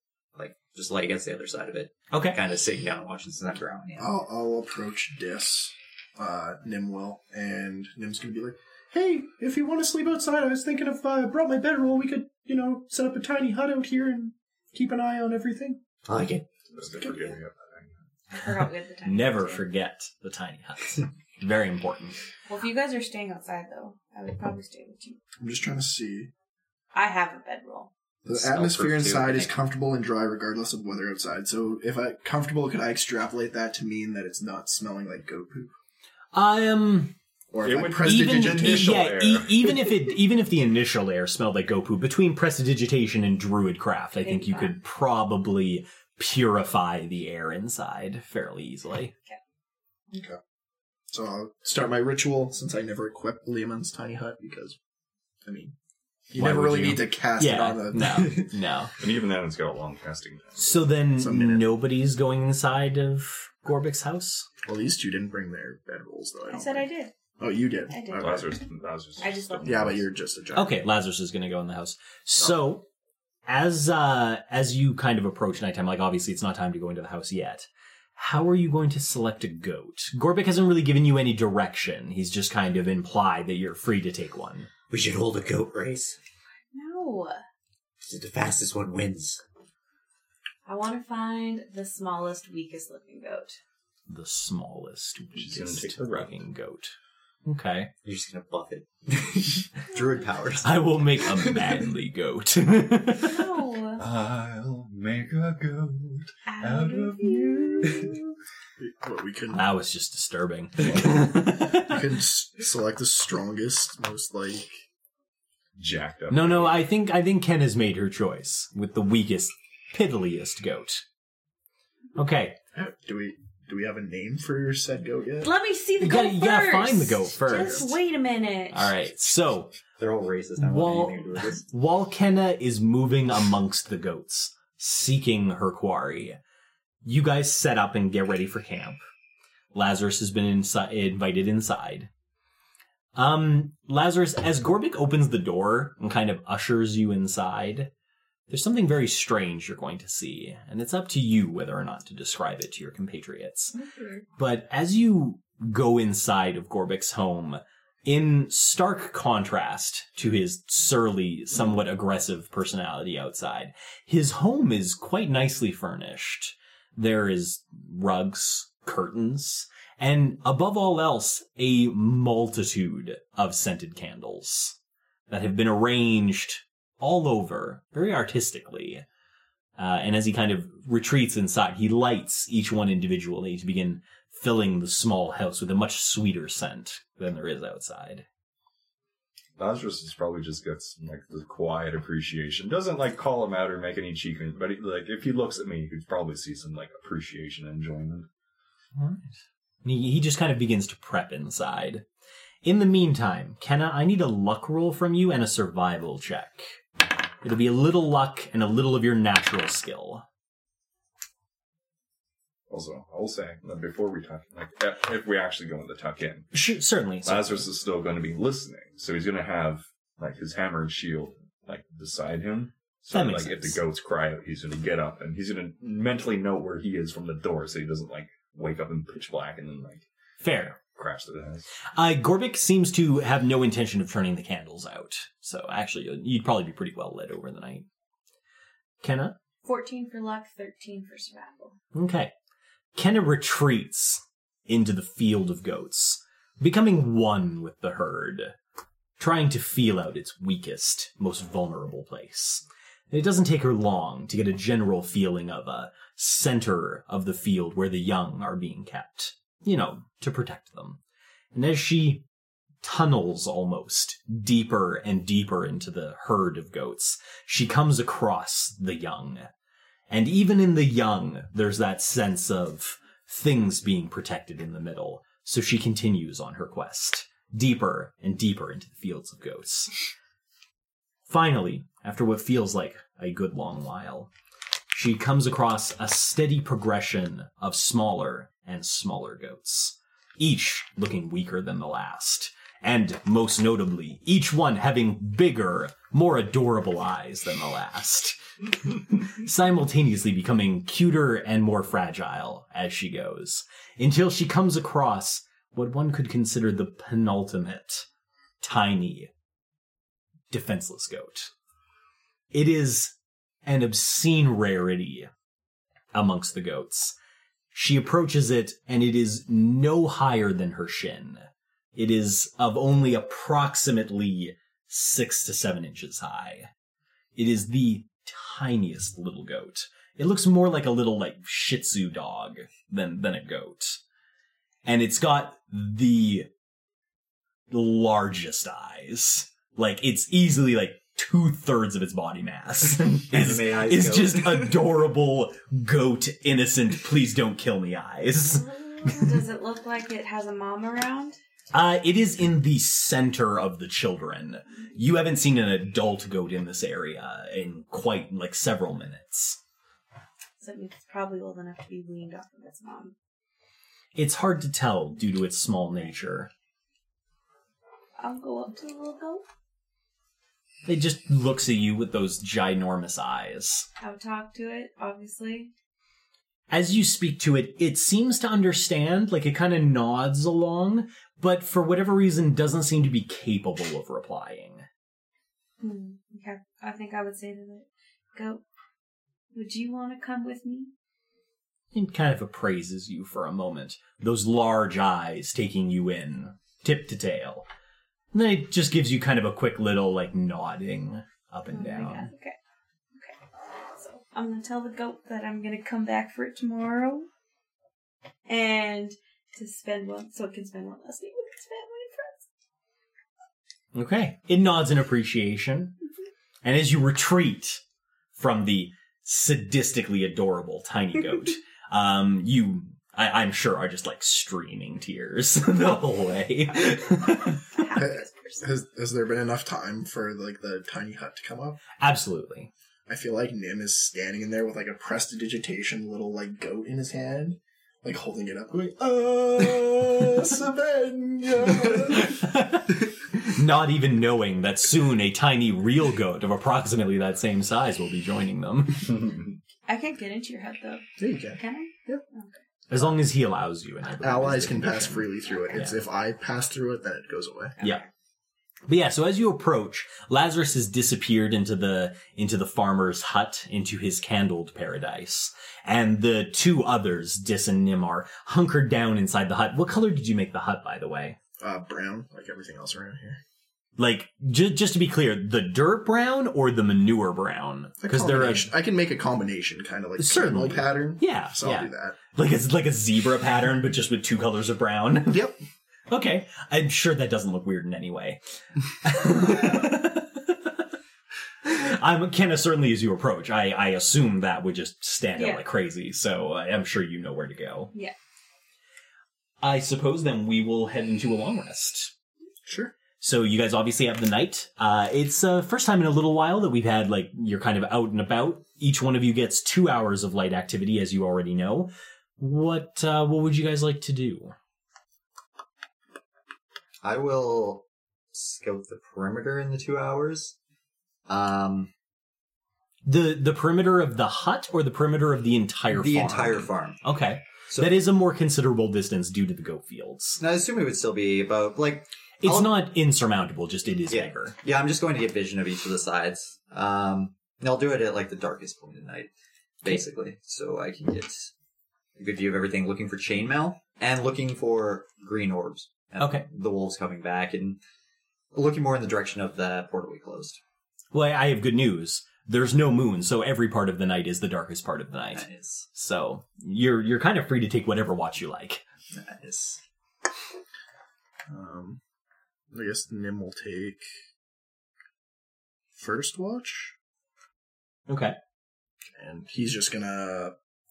like just lay against the other side of it, Okay. kind of sitting down and watching some ground. Yeah. I'll, I'll approach Dis, uh, Nim will, and Nim's gonna be like, "Hey, if you want to sleep outside, I was thinking if I brought my bedroll, we could, you know, set up a tiny hut out here and keep an eye on everything." I like it. Just to forget me of that. I forgot we had the time. Never too. forget the tiny hut. very important. Well, if you guys are staying outside though, I would probably stay with you. I'm just trying to see. I have a bedroll. The Smell atmosphere proof, too, inside I is think. comfortable and dry, regardless of weather outside. So, if I comfortable, could I extrapolate that to mean that it's not smelling like goat poop? I um Or It like would- prestidigit- Even- Prestidigitial yeah, e- air. even if it even if the initial air smelled like goat poop, between prestidigitation and druid craft, I think you could probably purify the air inside fairly easily. So I'll start my ritual since I never equipped Liamon's tiny hut because, I mean, You Why never would really you? need to cast it Yeah, on a. no, no. And even then, it's got a long casting time. So then Some minute. nobody's going inside of Gorbik's house? Well, these two didn't bring their bedrolls though. I don't said I think. did. Oh, you did. I did. Okay. Lazarus, Lazarus. I just left. Yeah, but you're just a Oh. giant. Okay, Lazarus is going to go in the house. So as uh as you kind of approach nighttime, like obviously it's not time to go into the house yet. How are you going to select a goat? Gorbik hasn't really given you any direction. He's just kind of implied that you're free to take one. We should hold a goat race. No. The fastest one wins. I want to find the smallest, weakest looking goat. The smallest, She's gonna weakest take the rat. looking goat. Okay. You're just gonna buff it. Druid powers. I will make a manly goat. No. I'll make a goat out of you. you. Well, we couldn't. that was just disturbing. We couldn't s- select the strongest, most like. Jacked up. No, no, I think I think Ken has made her choice with the weakest, piddliest goat. Okay, Do we do we have a name for your said goat yet? Let me see the You goat gotta- first. you gotta find the goat first. Just wait a minute. all right. So They're all racist. I don't while want anything to do with this. while Kenna is moving amongst the goats, seeking her quarry, you guys set up and get ready for camp. Lazarus has been insi- invited inside. Um, Lazarus, as Gorbik opens the door and kind of ushers you inside, there's something very strange you're going to see, and it's up to you whether or not to describe it to your compatriots. But as you go inside of Gorbik's home, in stark contrast to his surly, somewhat aggressive personality outside, his home is quite nicely furnished. There is rugs, curtains, and above all else, a multitude of scented candles that have been arranged all over very artistically. Uh, and as he kind of retreats inside, he lights each one individually to begin filling the small house with a much sweeter scent than there is outside. Lazarus is probably just gets like the quiet appreciation. Doesn't like call him out or make any cheek, but he, like if he looks at me, he could probably see some like appreciation and enjoyment. All right. He, he just kind of begins to prep inside. In the meantime, Kenna, I need a luck roll from you and a survival check. It'll be a little luck and a little of your natural skill. Also, I will say that before we tuck, like if, if we actually go in the tuck in, Sure, certainly. So- Lazarus is still going to be listening, so he's going to have like his hammer and shield like beside him. So That like makes if the sense. goats cry out, he's going to get up and he's going to mentally know where he is from the door, so he doesn't like wake up in pitch black and then like Fair. crash to the house. Uh, Gorbik seems to have no intention of turning the candles out. So actually, you'd- you'd probably be pretty well lit over the night. Kenna? 14 for luck, 13 for survival. Okay. Kenna retreats into the field of goats, becoming one with the herd, trying to feel out its weakest, most vulnerable place. And it doesn't take her long to get a general feeling of a center of the field where the young are being kept, you know, to protect them. And as she tunnels almost deeper and deeper into the herd of goats, she comes across the young. And even in the young, there's that sense of things being protected in the middle. So she continues on her quest, deeper and deeper into the fields of goats. Finally, after what feels like a good long while, she comes across a steady progression of smaller and smaller goats, each looking weaker than the last, and most notably, each one having bigger, more adorable eyes than the last simultaneously becoming cuter and more fragile as she goes, until she comes across what one could consider the penultimate tiny defenseless goat. It is an obscene rarity amongst the goats. She approaches it, and it is no higher than her shin. It is of only approximately six to seven inches high. It is the tiniest little goat. It looks more like a little like Shih Tzu dog than than a goat, and it's got the largest eyes. Like it's easily like two thirds of its body mass is, Anime eyes is goat. just adorable goat innocent. Please don't kill me eyes. Does it look like it has a mom around? Uh, it is in the center of the children. You haven't seen an adult goat in this area in quite like several minutes. So that means it's probably old enough to be weaned off of its mom. It's hard to tell due to its small nature. I'll go up to the little goat. It just looks at you with those ginormous eyes. I'll talk to it, obviously. As you speak to it, it seems to understand, like it kind of nods along, but for whatever reason doesn't seem to be capable of replying. Hmm. Okay. I think I would say to it, goat, would you want to come with me? It kind of appraises you for a moment, those large eyes taking you in, tip to tail. And then it just gives you kind of a quick little, like, nodding up and Oh my down. God, Okay. Okay. So I'm gonna tell the goat that I'm gonna come back for it tomorrow, and to spend one, so it can spend one last week with its family and friends. Okay. It nods in appreciation. And as you retreat from the sadistically adorable tiny goat, um, you, I, I'm sure, are just like streaming tears the whole way. I have this person. Has, has there been enough time for like the tiny hut to come up? Absolutely. I feel like Nim is standing in there with like a prestidigitation little like goat in his hand, like holding it up, going, "Uh, Savannah." Not even knowing that soon a tiny real goat of approximately that same size will be joining them, I can't get into your head though. There you go. Can I? as long as he allows you. And I believe Allies is the can pass condition. freely through it. It's Yeah. if I pass through it, then it goes away. Yeah. But yeah, so as you approach, Lazarus has disappeared into the into the farmer's hut, into his candled paradise, and the two others, Dis and Nim, are hunkered down inside the hut. What color did you make the hut, by the way? Uh, brown, like everything else around here. Like, ju- just to be clear, the dirt brown or the manure brown? A Because they're a, combination. I can make a combination, kind of like Certainly. certainly pattern. yeah, So yeah. I'll do that. like it's like a zebra pattern, but just with two colors of brown. Yep. Okay, I'm sure that doesn't look weird in any way. I'm Kenna certainly as you approach. I, I assume that would just stand Yeah. out like crazy, so I- I'm sure you know where to go. Yeah. I suppose then we will head into a long rest. Sure. So you guys obviously have the night. Uh, it's uh, first time in a little while that we've had like you're kind of out and about. Each one of you gets two hours of light activity, as you already know. What uh, what would you guys like to do? I will scout the perimeter in the two hours. Um, The the perimeter of the hut or the perimeter of the entire the farm? entire farm. Okay. So- that is a more considerable distance due to the goat fields. Now, I assume it would still be about like It's I'll- not insurmountable, just it is Yeah. bigger. yeah. I'm just going to get vision of each of the sides. Um, and I'll do it at like the darkest point of night, basically, so I can get a good view of everything. Looking for chainmail and looking for green orbs. And Okay. The wolves coming back and looking more in the direction of the portal we closed. Well, I I have good news. There's no moon, so every part of the night is the darkest part of the night. That is So you're you're kind of free to take whatever watch you like. that is. Um, I guess Nim will take first watch, Okay. and he's just gonna